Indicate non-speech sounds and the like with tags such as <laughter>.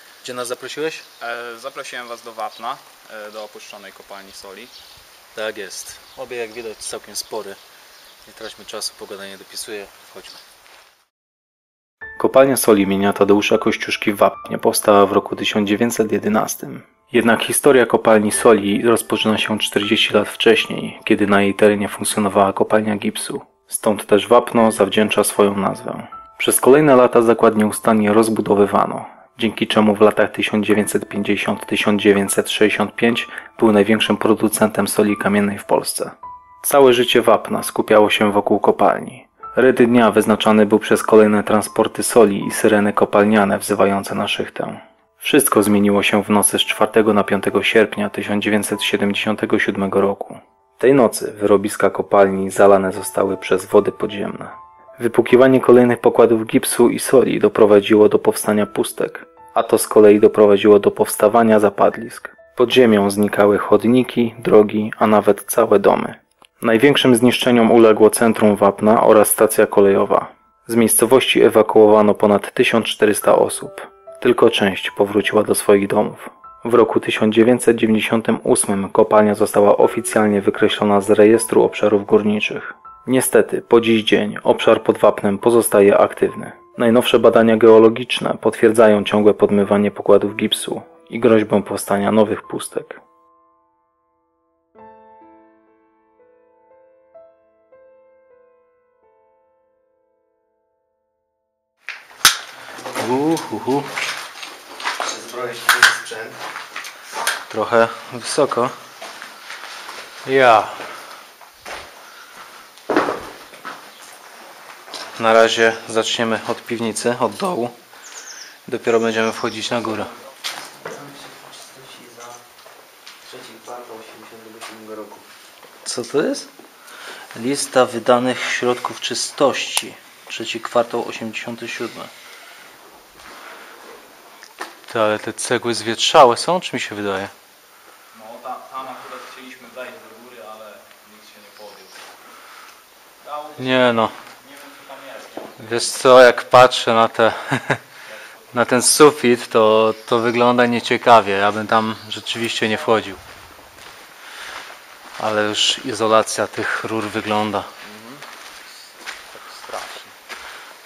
Gdzie nas zaprosiłeś? E, Zaprosiłem Was do Wapna, e, do opuszczonej kopalni soli. Tak jest. Obie jak widać całkiem spory. Nie traćmy czasu, pogoda nie dopisuje. Chodźmy. Kopalnia soli imienia Tadeusza Kościuszki w Wapnie powstała w roku 1911. Jednak historia kopalni soli rozpoczyna się 40 lat wcześniej, kiedy na jej terenie funkcjonowała kopalnia gipsu. Stąd też wapno zawdzięcza swoją nazwę. Przez kolejne lata zakład nieustannie rozbudowywano, dzięki czemu w latach 1950-1965 był największym producentem soli kamiennej w Polsce. Całe życie wapna skupiało się wokół kopalni. Rydy dnia wyznaczany był przez kolejne transporty soli i syreny kopalniane wzywające na szychtę. Wszystko zmieniło się w nocy z 4 na 5 sierpnia 1977 roku. Tej nocy wyrobiska kopalni zalane zostały przez wody podziemne. Wypukiwanie kolejnych pokładów gipsu i soli doprowadziło do powstania pustek, a to z kolei doprowadziło do powstawania zapadlisk. Pod ziemią znikały chodniki, drogi, a nawet całe domy. Największym zniszczeniom uległo centrum Wapna oraz stacja kolejowa. Z miejscowości ewakuowano ponad 1400 osób. Tylko część powróciła do swoich domów. W roku 1998 kopalnia została oficjalnie wykreślona z rejestru obszarów górniczych. Niestety, po dziś dzień obszar pod Wapnem pozostaje aktywny. Najnowsze badania geologiczne potwierdzają ciągłe podmywanie pokładów gipsu i groźbę powstania nowych pustek. Uhuhu. Zbroić. Trochę wysoko. Ja. Na razie zaczniemy od piwnicy, od dołu. Dopiero będziemy wchodzić na górę. Tam się poczystości za trzeci kwartał 87 roku. Co to jest? Lista wydanych środków czystości. Trzeci kwartał 87. Ty, ale te cegły zwietrzałe są, czy mi się wydaje? No tam, tam akurat chcieliśmy wejść do góry, ale nikt się nie podjął. Dało się, Nie no. nie wiem co tam jest. Nie? Wiesz co, jak patrzę na te <laughs> na ten sufit, to, to wygląda nieciekawie. Ja bym tam rzeczywiście nie wchodził. Ale już izolacja tych rur wygląda. Tak strasznie.